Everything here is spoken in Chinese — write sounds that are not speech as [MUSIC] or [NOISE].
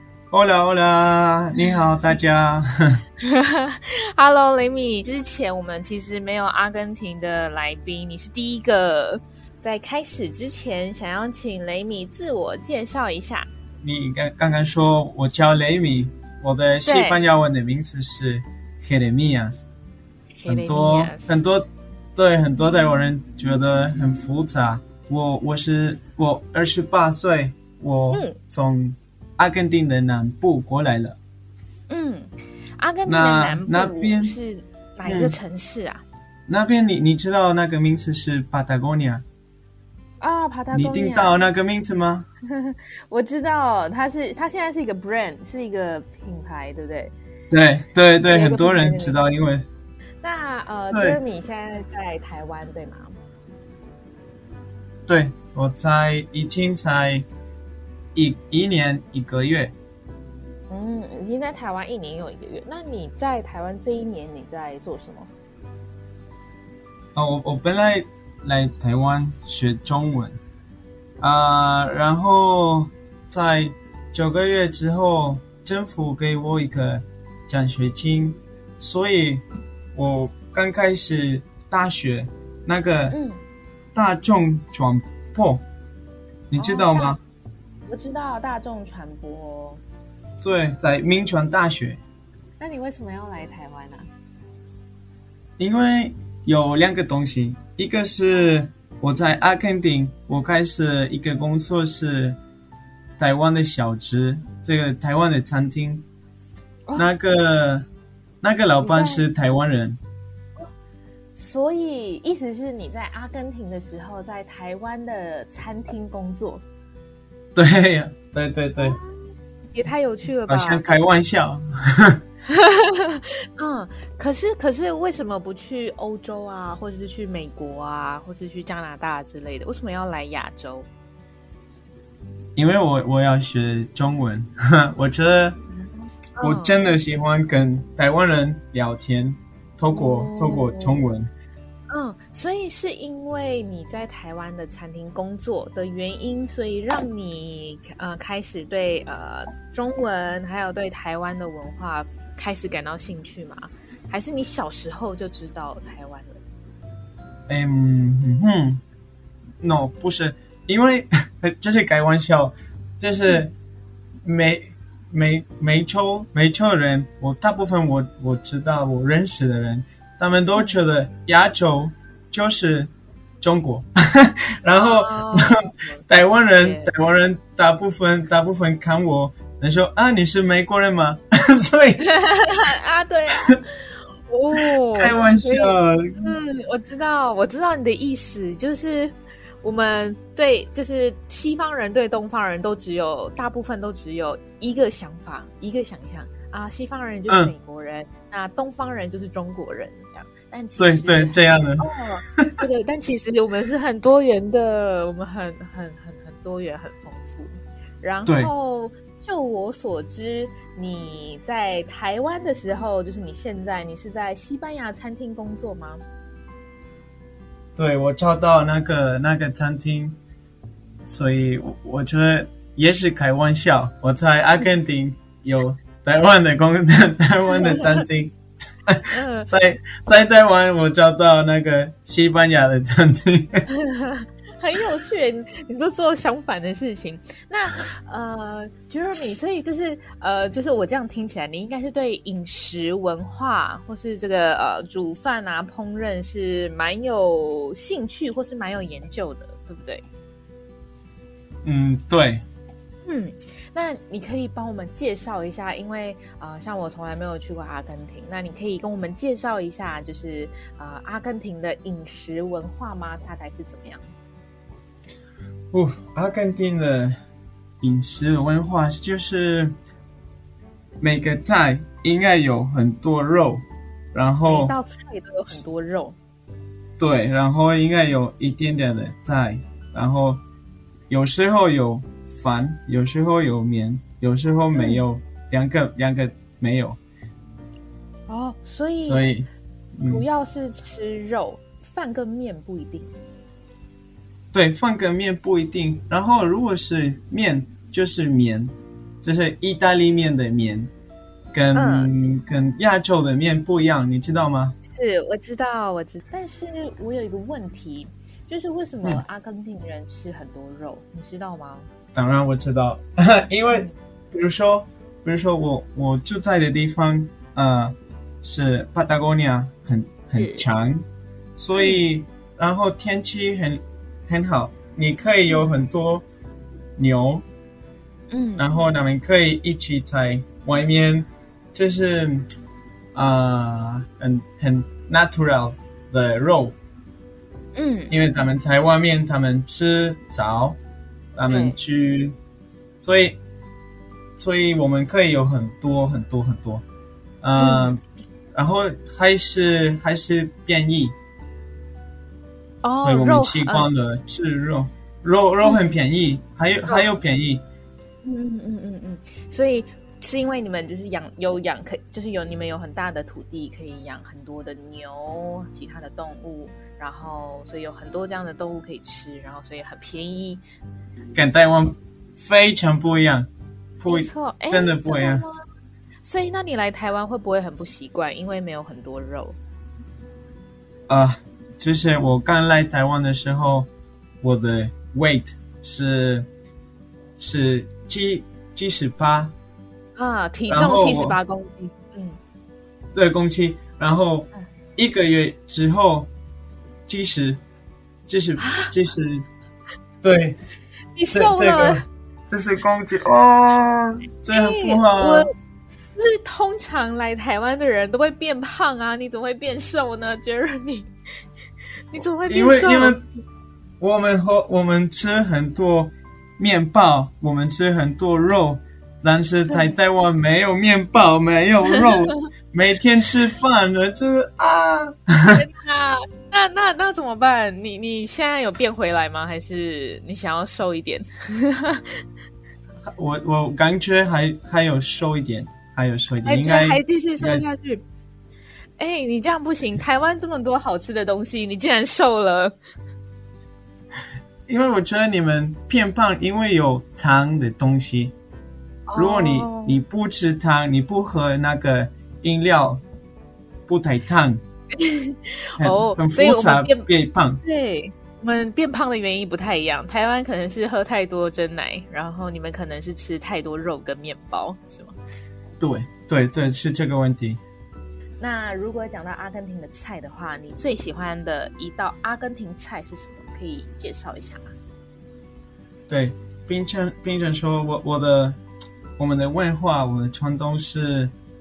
Hola，Hola，你好，大家。Hello，雷米。之前我们其实没有阿根廷的来宾，你是第一个。在开始之前，想要请雷米自我介绍一下。你刚刚刚说我叫雷米，我的西班牙文的名字是 Jeremias，。很多很多，对很多台湾人觉得很复杂。我我是我二十八岁，我从阿根廷的南部过来了。嗯，阿根廷的南部那边是哪一个城市啊？嗯、那边你你知道那个名词是 Patagonia。啊，帕塔你听到那个名字吗？[LAUGHS] 我知道，它是它现在是一个 brand，是一个品牌，对不对？对对对，很多人知道，因为那呃，Jeremy 现在在台湾对吗？对，我在已经才一一年一个月。嗯，已经在台湾一年又一个月。那你在台湾这一年你在做什么？哦，我我本来。来台湾学中文，啊、呃，然后在九个月之后，政府给我一个奖学金，所以我刚开始大学那个大众传播，嗯、你知道吗？哦、我知道大众传播。对，在民传大学。那你为什么要来台湾呢、啊？因为有两个东西。一个是我在阿根廷，我开始一个工作是台湾的小吃，这个台湾的餐厅，哦、那个那个老板是台湾人，所以意思是你在阿根廷的时候在台湾的餐厅工作？对呀，对对对，也太有趣了吧！好像开玩笑。[LAUGHS] 嗯，可是可是为什么不去欧洲啊，或者是去美国啊，或者是去加拿大之类的？为什么要来亚洲？因为我我要学中文，[LAUGHS] 我觉得我真的喜欢跟台湾人聊天，透过、哦、透过中文。嗯，所以是因为你在台湾的餐厅工作的原因，所以让你呃开始对呃中文还有对台湾的文化。开始感到兴趣吗？还是你小时候就知道台湾了？嗯嗯哼，no 不是，因为 [LAUGHS] 这是开玩笑，就是美美美洲美洲人，我大部分我我知道我认识的人，他们都觉得亚洲就是中国，[LAUGHS] 然后、oh, [LAUGHS] 台湾人.台湾人大部分大部分看我，能说啊，你是美国人吗？[LAUGHS] 所以 [LAUGHS] 啊，对啊，哦，开玩笑。嗯，我知道，我知道你的意思，就是我们对，就是西方人对东方人都只有大部分都只有一个想法，一个想象啊，西方人就是美国人，嗯、那东方人就是中国人这样。但其实对对这样的哦，对对，[LAUGHS] 但其实我们是很多元的，我们很很很很多元，很丰富。然后。就我所知，你在台湾的时候，就是你现在，你是在西班牙餐厅工作吗？对，我找到那个那个餐厅，所以我觉得也是开玩笑。我在阿根廷 [LAUGHS] 有台湾的工，[LAUGHS] 台湾的餐厅，[LAUGHS] 在在台湾我找到那个西班牙的餐厅。很有趣，你 [LAUGHS] 你都做相反的事情。那呃，Jeremy，所以就是呃，就是我这样听起来，你应该是对饮食文化或是这个呃煮饭啊、烹饪是蛮有兴趣，或是蛮有研究的，对不对？嗯，对。嗯，那你可以帮我们介绍一下，因为呃，像我从来没有去过阿根廷，那你可以跟我们介绍一下，就是呃，阿根廷的饮食文化吗？大概是怎么样？哦，阿根廷的饮食文化就是每个菜应该有很多肉，然后每道菜都有很多肉。对，然后应该有一点点的菜，然后有时候有饭，有时候有面，有时候没有，嗯、两个两个没有。哦，所以所以、嗯、主要是吃肉，饭跟面不一定。对，饭跟面不一定。然后如果是面，就是面，就是意大利面的面，跟、嗯、跟亚洲的面不一样，你知道吗？是，我知道，我知道。但是我有一个问题，就是为什么阿根廷人吃很多肉？嗯、你知道吗？当然我知道，[LAUGHS] 因为比如说，比如说我我住在的地方，呃。是 Patagonia 很很强，所以然后天气很很好，你可以有很多牛，嗯，然后他们可以一起在外面，就是啊、呃、很很 natural 的肉，嗯，因为他们在外面，他们吃草，他们去，所以所以我们可以有很多很多很多，呃、嗯。然后还是还是便宜，哦，所以我们习惯了吃肉，肉、呃、肉，很便宜，嗯、还有还有便宜，嗯嗯嗯嗯嗯，所以是因为你们就是养有养可就是有你们有很大的土地可以养很多的牛，其他的动物，然后所以有很多这样的动物可以吃，然后所以很便宜，跟台湾非常不一样，不一错，真的不一样。所以，那你来台湾会不会很不习惯？因为没有很多肉。啊、呃，就是我刚来台湾的时候，我的 weight 是是七七十八。啊，体重七十八公斤，嗯，对，公斤。然后一个月之后，七十，七十，七十，对，你瘦了，这是公斤。哦，这很不好。欸就是通常来台湾的人都会变胖啊，你怎么会变瘦呢，Jeremy？你怎么会变瘦？因为因为我们和我们吃很多面包，我们吃很多肉，但是在台湾没有面包，没有肉，[LAUGHS] 每天吃饭了，就是啊，那那那那怎么办？你你现在有变回来吗？还是你想要瘦一点？[LAUGHS] 我我感觉还还有瘦一点。还有瘦一点，应该还继续瘦下去。哎，你这样不行！[LAUGHS] 台湾这么多好吃的东西，你竟然瘦了。因为我觉得你们变胖，因为有糖的东西。如果你、oh. 你不吃糖，你不喝那个饮料，不太烫。[LAUGHS] 哦，很复杂，变变胖。对，我们变胖的原因不太一样。台湾可能是喝太多真奶，然后你们可能是吃太多肉跟面包，是吗？对对对，是这个问题。那如果讲到阿根廷的菜的话，你最喜欢的一道阿根廷菜是什么？可以介绍一下吗？对，冰城冰城说，我我的我们的文化，我们的传统是